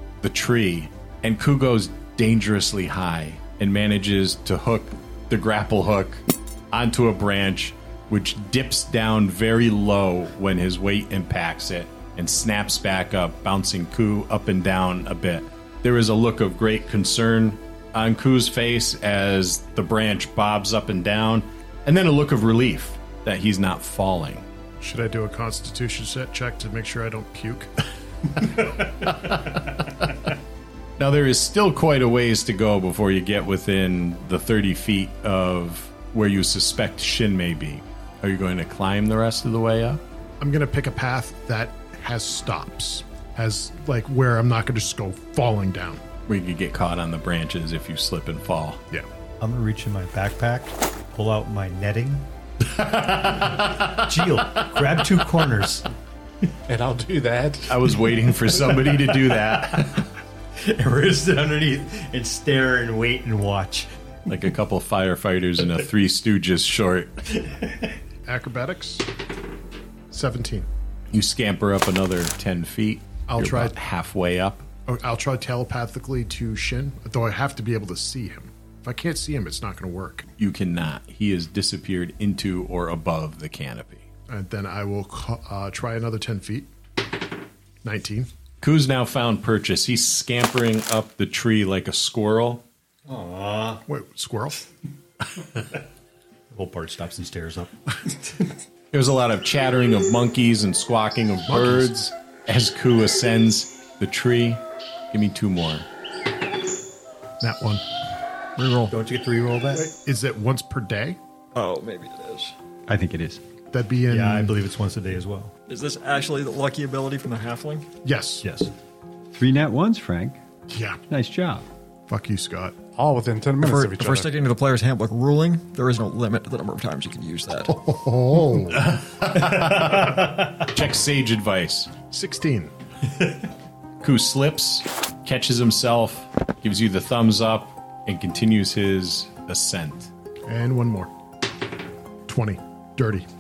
the tree. And Ku goes dangerously high and manages to hook the grapple hook onto a branch, which dips down very low when his weight impacts it and snaps back up, bouncing Ku up and down a bit. There is a look of great concern on Ku's face as the branch bobs up and down, and then a look of relief that he's not falling. Should I do a constitution set check to make sure I don't puke? Now, there is still quite a ways to go before you get within the 30 feet of where you suspect Shin may be. Are you going to climb the rest of the way up? I'm going to pick a path that has stops, has like where I'm not going to just go falling down. Where you could get caught on the branches if you slip and fall. Yeah. I'm gonna reach in my backpack, pull out my netting. Geo, grab two corners. And I'll do that. I was waiting for somebody to do that. Roost underneath and stare and wait and watch. Like a couple firefighters in a Three Stooges short. Acrobatics, 17. You scamper up another 10 feet. I'll You're try- about halfway up. Oh, I'll try telepathically to Shin, though I have to be able to see him. If I can't see him, it's not going to work. You cannot. He has disappeared into or above the canopy. And then I will ca- uh, try another 10 feet. 19. Ku's now found purchase. He's scampering up the tree like a squirrel. Aww. Wait, squirrel? The whole part stops and stares up. There's a lot of chattering of monkeys and squawking of birds as Ku ascends the tree. Give me two more. That one. Reroll. Don't you get to reroll that? Is it once per day? Oh, maybe it is. I think it is. That'd be in. Yeah, I believe it's once a day as well. Is this actually the lucky ability from the halfling? Yes. Yes. Three net ones, Frank. Yeah. Nice job. Fuck you, Scott. All within 10 minutes For, of each for other. sticking to the player's handbook ruling, there is no limit to the number of times you can use that. Oh. Check sage advice. 16. Ku slips, catches himself, gives you the thumbs up, and continues his ascent. And one more. 20. Dirty.